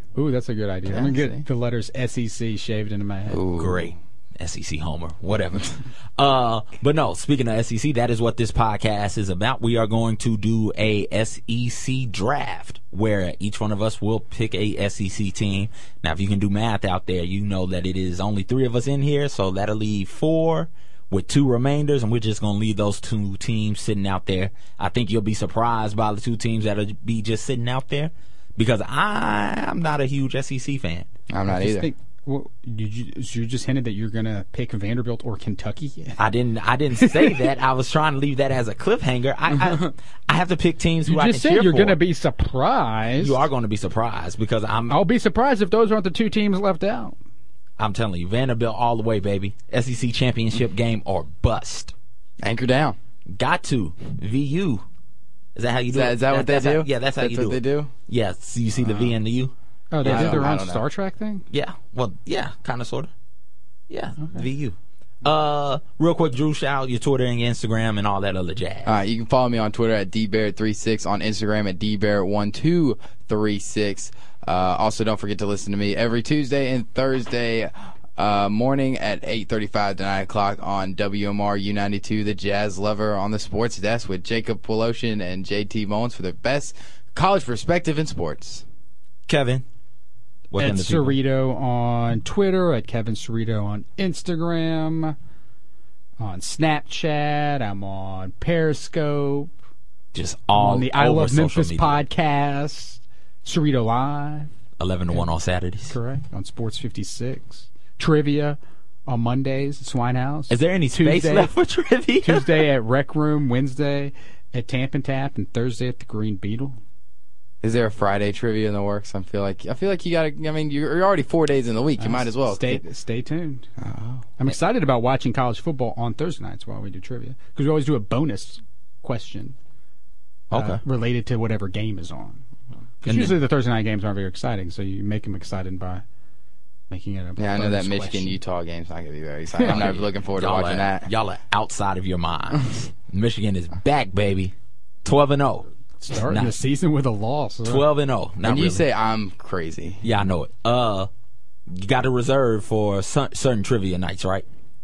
Ooh, that's a good idea. I'm gonna Yeah, get see? the letters SEC shaved into my head. Ooh. great SEC homer, whatever. uh, but no, speaking of SEC, that is what this podcast is about. We are going to do a SEC draft where each one of us will pick a SEC team. Now, if you can do math out there, you know that it is only three of us in here, so that'll leave four with two remainders, and we're just going to leave those two teams sitting out there. I think you'll be surprised by the two teams that'll be just sitting out there because I am not a huge SEC fan. I'm not Just either. think. Well, did you, so you just hinted that you're gonna pick Vanderbilt or Kentucky. I didn't. I didn't say that. I was trying to leave that as a cliffhanger. I I, I have to pick teams who You I can just said cheer you're for. gonna be surprised. You are going to be surprised because I'm. I'll be surprised if those aren't the two teams left out. I'm telling you, Vanderbilt all the way, baby. SEC championship game or bust. Anchor down. Got to VU. Is that how you Is do? that, it? is that what they that's do? How, yeah, that's, how you what do. they it. do. Uh-huh. Yeah, so you see the V and the U. Oh, they I did don't- their I own don't know. Star Trek thing. Yeah. Well, yeah, kind of, sort of. Yeah, VU. Uh, real quick, Drew, shout out your Twitter and your Instagram and all that other jazz. All right, you can follow me on Twitter at dbear36, on Instagram at dbear1236. Uh, also, don't forget to listen to me every Tuesday and Thursday uh, morning at 8.35 to 9 o'clock on WMR U92, The Jazz Lover, on the Sports Desk with Jacob Woloshin and JT Mullins for the best college perspective in sports. Kevin. What At can the people- Cerrito on Twitter, at Kevin Cerrito on Instagram, on Snapchat, I'm on Periscope, Just all on the I over Love social Memphis media. podcast, Cerrito Live, 11 to 1 on Saturdays. correct, on Sports 56, Trivia on Mondays, Swinehouse. Is there any space Tuesday- left for trivia? Tuesday at Rec Room, Wednesday at Tamp and Tap, and Thursday at the Green Beetle. Is there a Friday trivia in the works? I feel like I feel like you got to. I mean, you're already four days in the Uh, week. You might as well. Oh. Stay, stay tuned. I'm excited about watching college football on Thursday nights while we do trivia because we always do a bonus question uh, Okay. related to whatever game is on. Because And usually the Thursday night games aren't very exciting, so you make them excited by making it a. Yeah, I know that bonus Michigan question. Utah game's not gonna be very exciting. I'm not looking forward to Y'all watching are, that. Y'all are outside of your minds. Michigan is back, baby. 12 and 0. starting Nah. the season with a loss. huh? 12 and 0. Not When you really. say I'm crazy, yeah, I know it. Uh, you got to reserve for cer- certain trivia nights, right?